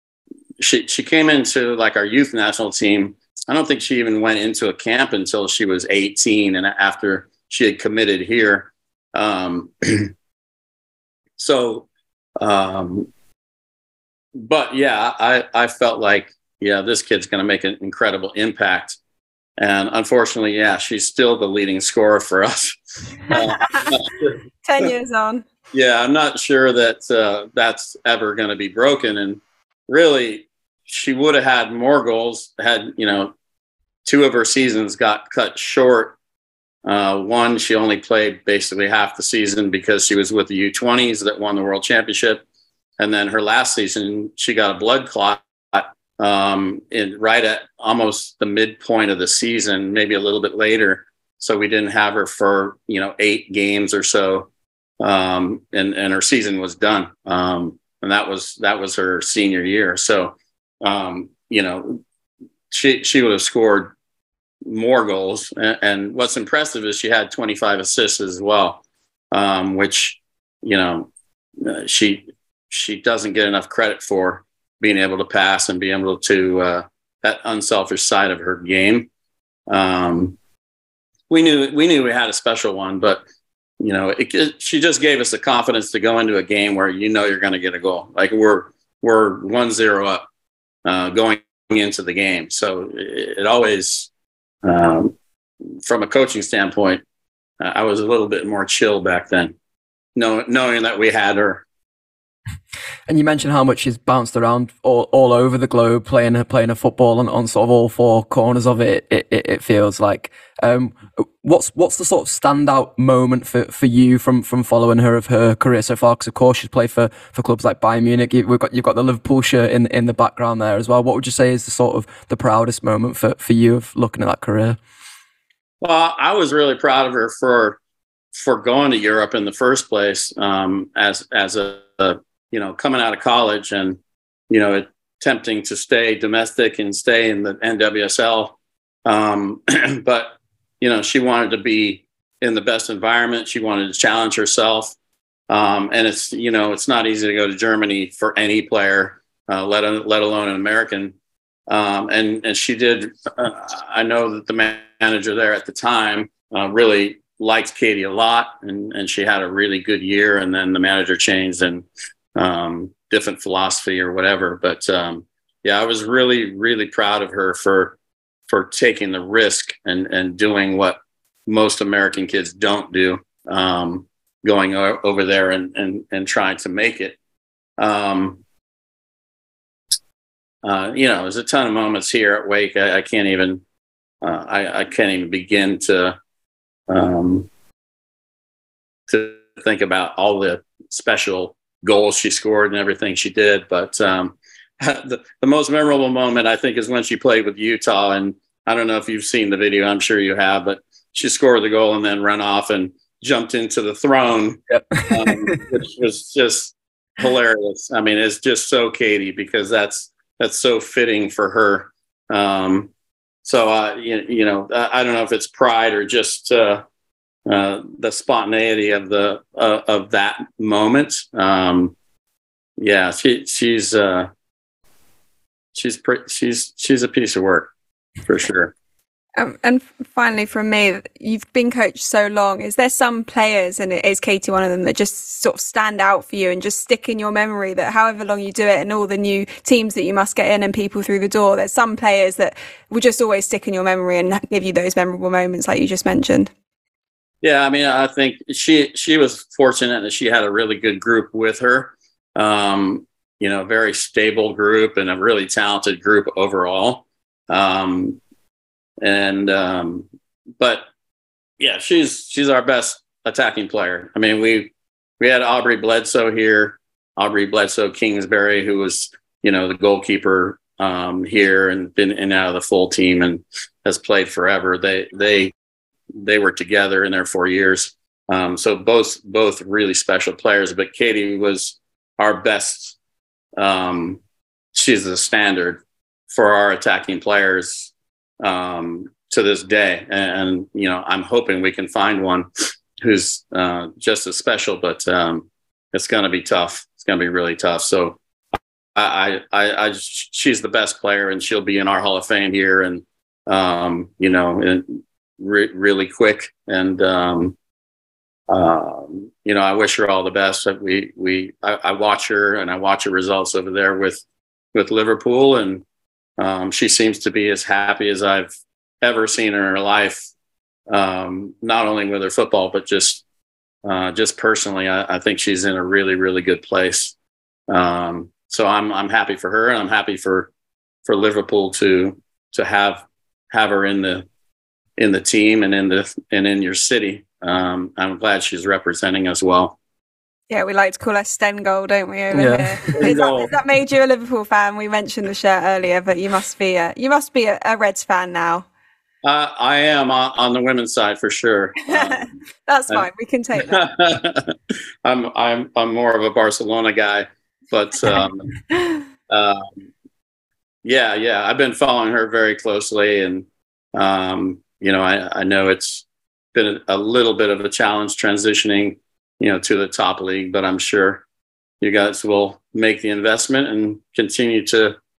she she came into like our youth national team. I don't think she even went into a camp until she was 18 and after she had committed here. Um, so, um, but yeah, I, I felt like, yeah, this kid's going to make an incredible impact. And unfortunately, yeah, she's still the leading scorer for us. Uh, 10 years on. Yeah, I'm not sure that uh, that's ever going to be broken. And really, she would have had more goals had you know two of her seasons got cut short. Uh, one, she only played basically half the season because she was with the U20s that won the world championship, and then her last season she got a blood clot um, in right at almost the midpoint of the season, maybe a little bit later. So we didn't have her for you know eight games or so, um, and and her season was done. Um, and that was that was her senior year. So um, you know, she she would have scored more goals. And, and, what's impressive is she had 25 assists as well, um, which you know uh, she she doesn't get enough credit for being able to pass and be able to uh, that unselfish side of her game. Um, we knew we knew we had a special one, but you know, it, it, she just gave us the confidence to go into a game where you know you're going to get a goal. Like we're we're one zero up, uh, going into the game. So it, it always, um, from a coaching standpoint, uh, I was a little bit more chill back then, knowing, knowing that we had her. And you mentioned how much she's bounced around all, all over the globe, playing her playing a football on, on sort of all four corners of it. It, it, it feels like. Um, what's what's the sort of standout moment for, for you from from following her of her career so far? Because of course she's played for, for clubs like Bayern Munich. You've got you've got the Liverpool shirt in in the background there as well. What would you say is the sort of the proudest moment for, for you of looking at that career? Well, I was really proud of her for for going to Europe in the first place um, as as a, a you know, coming out of college and, you know, attempting to stay domestic and stay in the NWSL. Um, but, you know, she wanted to be in the best environment. She wanted to challenge herself. Um, and it's, you know, it's not easy to go to Germany for any player, uh, let, let alone an American. Um, and, and she did, uh, I know that the manager there at the time uh, really liked Katie a lot and, and she had a really good year. And then the manager changed and um, different philosophy or whatever. But um, yeah, I was really, really proud of her for for taking the risk and and doing what most American kids don't do, um, going o- over there and and and trying to make it. Um, uh, you know, there's a ton of moments here at Wake. I, I can't even uh, I, I can't even begin to um, to think about all the special goals she scored and everything she did. But um, the, the most memorable moment, I think, is when she played with Utah. And I don't know if you've seen the video, I'm sure you have, but she scored the goal and then ran off and jumped into the throne, yep. um, which was just hilarious. I mean, it's just so Katie because that's that's so fitting for her. Um, so, uh, you, you know, I don't know if it's pride or just uh, uh, the spontaneity of the uh, of that moment. Um, yeah, she she's uh, she's pre- she's she's a piece of work for sure. Um, and finally, from me, you've been coached so long. Is there some players, and is Katie one of them, that just sort of stand out for you and just stick in your memory? That however long you do it, and all the new teams that you must get in and people through the door, there's some players that will just always stick in your memory and give you those memorable moments, like you just mentioned. Yeah, I mean, I think she she was fortunate that she had a really good group with her. Um, you know, very stable group and a really talented group overall. Um, and um, but yeah, she's she's our best attacking player. I mean, we we had Aubrey Bledsoe here, Aubrey Bledsoe Kingsbury, who was you know the goalkeeper um, here and been in and out of the full team and has played forever. They they they were together in their four years. Um, so both both really special players. But Katie was our best. Um, she's the standard for our attacking players um, to this day, and, and, you know I'm hoping we can find one who's uh, just as special. But um, it's going to be tough. It's going to be really tough. So I, I, I, she's the best player, and she'll be in our Hall of Fame here, and um, you know, and re- really quick. And um, um, you know, I wish her all the best. We we I, I, watch her and I watch her results over there with with Liverpool, and um, she seems to be as happy as I've ever seen her in her life. Um, not only with her football, but just uh, just personally, I, I, think she's in a really really good place. Um, so I'm I'm happy for her, and I'm happy for for Liverpool to to have have her in the in the team and in the and in your city. Um, I'm glad she's representing as well. Yeah, we like to call her Stengold, don't we? Over yeah. here. Is that, is that made you a Liverpool fan? We mentioned the shirt earlier, but you must be a you must be a, a Reds fan now. Uh, I am on, on, the women's side for sure. Um, That's fine. We can take that. I'm I'm I'm more of a Barcelona guy, but um, um, yeah, yeah, I've been following her very closely, and um, you know, I, I know it's been a, a, little bit of a challenge transitioning, you know, to the top league, but I'm sure you guys will make the investment and continue to